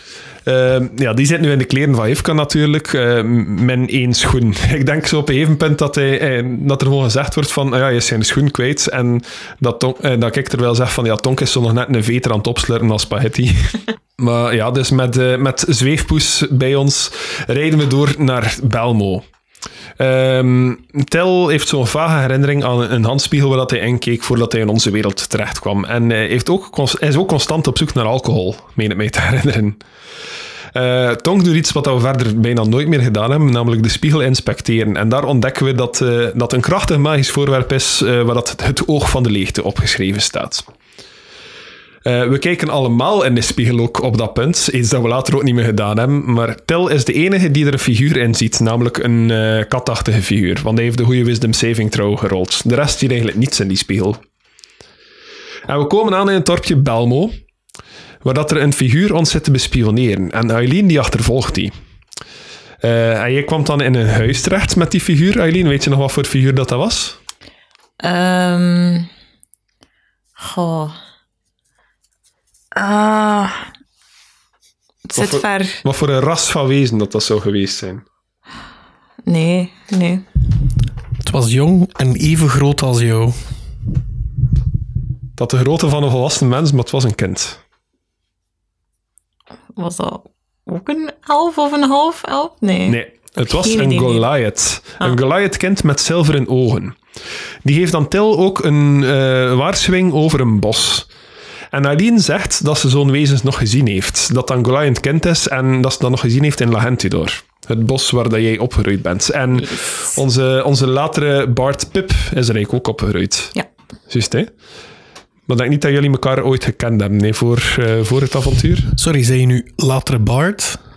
Ehm, ja, die zit nu in de kleren van Hifka natuurlijk, eh, met één schoen. Ik denk zo op een gegeven punt dat, hij, eh, dat er gewoon gezegd wordt van, ah ja, je is zijn schoen kwijt. En dat, eh, dat ik er wel zeg van, ja, Tonk is zo nog net een veter aan het opslurpen als spaghetti. maar ja, dus met, eh, met Zweefpoes bij ons rijden we door naar Belmo. Ehm Tel heeft zo'n vage herinnering aan een handspiegel waar dat hij in keek voordat hij in onze wereld terecht kwam. En hij, heeft ook, is ook constant op zoek naar alcohol, meen ik mij te herinneren. Eh Tonk doet iets wat we verder bijna nooit meer gedaan hebben, namelijk de spiegel inspecteren. En daar ontdekken we dat eh, dat een krachtig magisch voorwerp is eh, waar dat het oog van de leegte opgeschreven staat. Eh, we kijken allemaal in de spiegel ook op dat punt. Iets dat we later ook niet meer gedaan hebben. Maar Tel is de enige die er een figuur in ziet. Namelijk een eh, katachtige figuur. Want hij heeft de goede wisdom saving throw gerold. De rest ziet eigenlijk niets in die spiegel. En we komen aan in het dorpje Belmo. Waar dat er een figuur ons zit te bespioneren. En Eileen die achtervolgt die. Eh, en je kwam dan in een huis terecht met die figuur. Eileen, weet je nog wat voor figuur dat, dat was? Ehm goh. Ah. Het Wat zit voor- ver. Wat voor een ras van wezen dat dat zou geweest zijn? Nee, nee. Het was jong en even groot als jou. Dat de grootte van een volwassen mens, maar het was een kind. Was dat ook een elf of een half elf? Nee. Nee, het was Geen een. Goliath. Ah. Een Goliath-kind met zilveren ogen. Die heeft aan Til ook een eh, waarschuwing over een bos. En Aileen zegt dat ze zo'n wezens nog gezien heeft. Dat dat een Goliath-kind is en dat ze dat nog gezien heeft in Lahentidor. Het bos waar dat jij opgegroeid bent. En Yes. onze, onze latere Bart Pip is er eigenlijk ook opgegroeid. Ja. Juist, hè? Maar ik denk niet dat jullie elkaar ooit gekend hebben, nee, voor, eh, voor het avontuur. Sorry, zei je nu latere Bart?